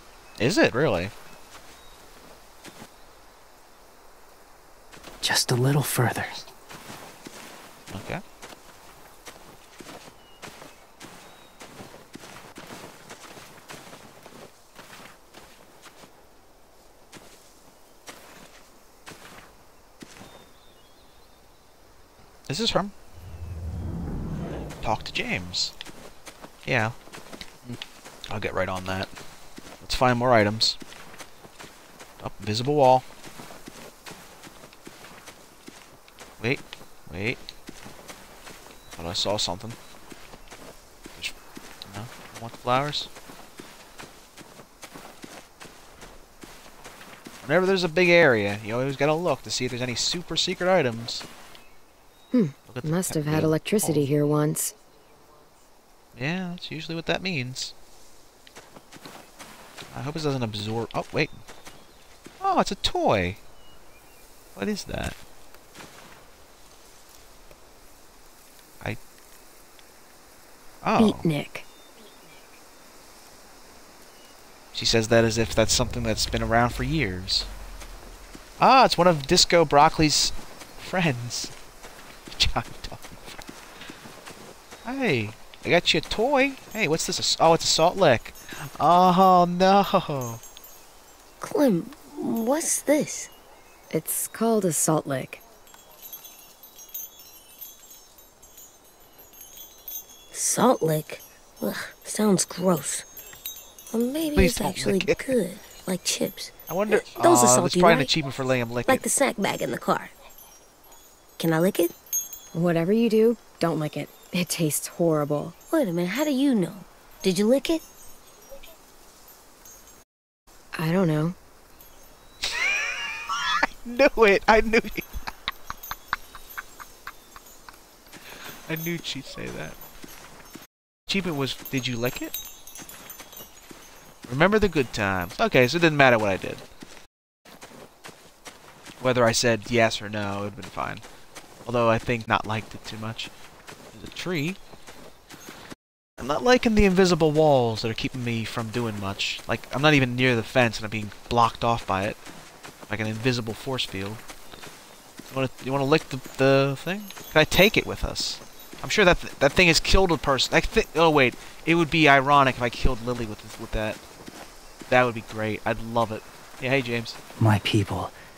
Is it really? Just a little further. Okay. This is from Talk to James. Yeah. I'll get right on that. Let's find more items. Up, visible wall. Wait, wait. Thought I saw something. No, I want the flowers. Whenever there's a big area, you always gotta look to see if there's any super secret items. Hmm, Must have had electricity here once. Yeah, that's usually what that means. I hope it doesn't absorb. Oh, wait. Oh, it's a toy. What is that? I. Oh. Beatnik. She says that as if that's something that's been around for years. Ah, it's one of Disco Broccoli's friends. Johnny Dog. Hey, I got you a toy. Hey, what's this? Oh, it's a salt lick. Oh no. Clem, what's this? It's called a salt lick. Salt lick? Ugh, sounds gross. Or maybe Please it's actually it. good, like chips. I wonder. Those are uh, oh, that's salty, probably an achievement for letting him lick Like the snack bag in the car. Can I lick it? Whatever you do, don't lick it. It tastes horrible. Wait a minute, how do you know? Did you lick it? I don't know. I knew it. I knew it. I knew she'd say that. Achievement was, did you lick it? Remember the good times. Okay, so it didn't matter what I did. Whether I said yes or no, it would have been fine. Although I think not liked it too much. There's a tree. I'm not liking the invisible walls that are keeping me from doing much. Like, I'm not even near the fence and I'm being blocked off by it. Like an invisible force field. You wanna, you wanna lick the, the thing? Can I take it with us? I'm sure that th that thing has killed a person. I thi- oh wait, it would be ironic if I killed Lilly with this, with that. That would be great. I'd love it. Yeah, hey James. My people,